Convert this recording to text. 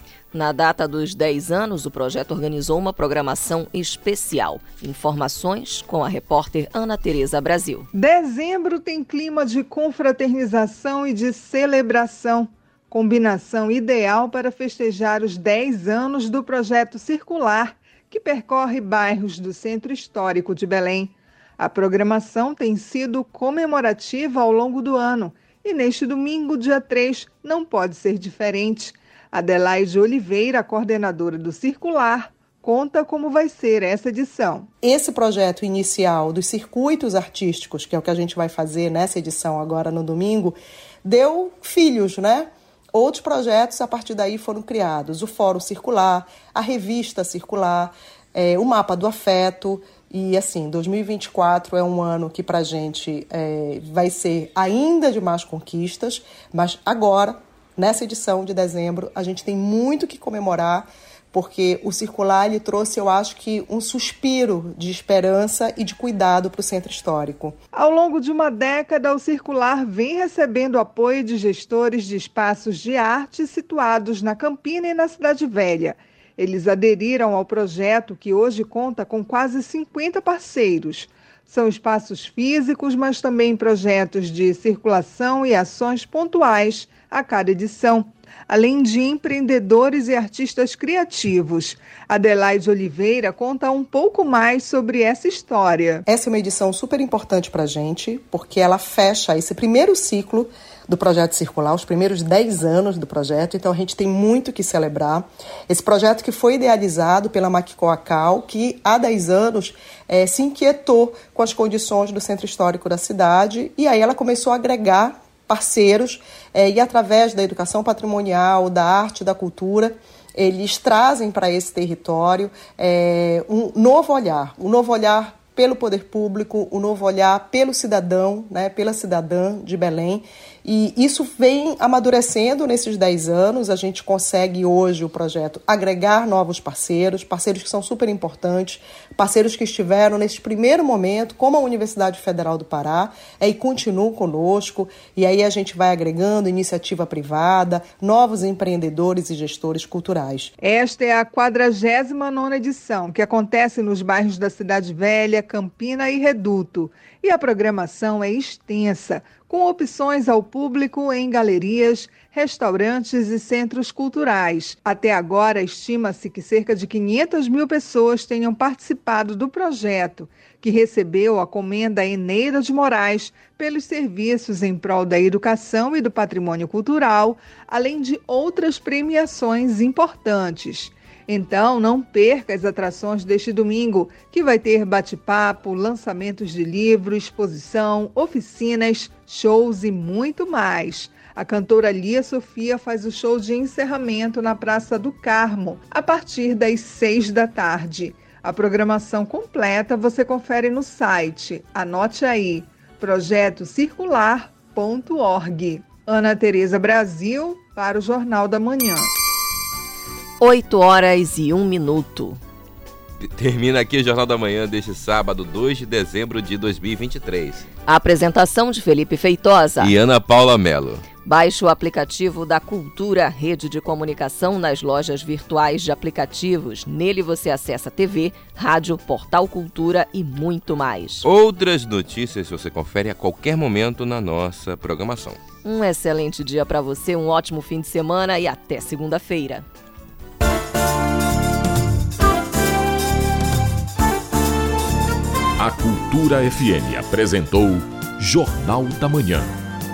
Na data dos 10 anos, o projeto organizou uma programação especial. Informações com a repórter Ana Tereza Brasil. Dezembro tem clima de confraternização e de celebração. Combinação ideal para festejar os 10 anos do projeto circular que percorre bairros do Centro Histórico de Belém. A programação tem sido comemorativa ao longo do ano E neste domingo, dia 3, não pode ser diferente. Adelaide Oliveira, coordenadora do Circular, conta como vai ser essa edição. Esse projeto inicial dos circuitos artísticos, que é o que a gente vai fazer nessa edição agora no domingo, deu filhos, né? Outros projetos a partir daí foram criados: o Fórum Circular, a Revista Circular, é, o Mapa do Afeto. E assim, 2024 é um ano que para a gente é, vai ser ainda de mais conquistas, mas agora, nessa edição de dezembro, a gente tem muito que comemorar porque o circular ele trouxe, eu acho que, um suspiro de esperança e de cuidado para o centro histórico. Ao longo de uma década, o circular vem recebendo apoio de gestores de espaços de arte situados na Campina e na Cidade Velha. Eles aderiram ao projeto que hoje conta com quase 50 parceiros. São espaços físicos, mas também projetos de circulação e ações pontuais a cada edição além de empreendedores e artistas criativos. Adelaide Oliveira conta um pouco mais sobre essa história. Essa é uma edição super importante para a gente, porque ela fecha esse primeiro ciclo do projeto circular, os primeiros 10 anos do projeto, então a gente tem muito que celebrar. Esse projeto que foi idealizado pela Maquicoacal, que há 10 anos é, se inquietou com as condições do centro histórico da cidade, e aí ela começou a agregar parceiros é, e através da educação patrimonial, da arte, da cultura, eles trazem para esse território é, um novo olhar, um novo olhar pelo poder público, um novo olhar pelo cidadão, né, pela cidadã de Belém e isso vem amadurecendo nesses 10 anos. A gente consegue hoje o projeto agregar novos parceiros, parceiros que são super importantes, parceiros que estiveram nesse primeiro momento, como a Universidade Federal do Pará, é, e continuam conosco. E aí a gente vai agregando iniciativa privada, novos empreendedores e gestores culturais. Esta é a 49 edição, que acontece nos bairros da Cidade Velha, Campina e Reduto. E a programação é extensa com opções ao público em galerias, restaurantes e centros culturais. Até agora, estima-se que cerca de 500 mil pessoas tenham participado do projeto, que recebeu a comenda Eneira de Moraes pelos serviços em prol da educação e do patrimônio cultural, além de outras premiações importantes. Então, não perca as atrações deste domingo, que vai ter bate-papo, lançamentos de livros, exposição, oficinas, shows e muito mais. A cantora Lia Sofia faz o show de encerramento na Praça do Carmo, a partir das seis da tarde. A programação completa você confere no site. Anote aí: projetocircular.org. Ana Tereza Brasil, para o Jornal da Manhã. 8 horas e 1 minuto. Termina aqui o Jornal da Manhã deste sábado, 2 de dezembro de 2023. A apresentação de Felipe Feitosa e Ana Paula Melo. Baixe o aplicativo da Cultura Rede de Comunicação nas lojas virtuais de aplicativos. Nele você acessa TV, rádio, portal Cultura e muito mais. Outras notícias você confere a qualquer momento na nossa programação. Um excelente dia para você, um ótimo fim de semana e até segunda-feira. A Cultura FM apresentou Jornal da Manhã,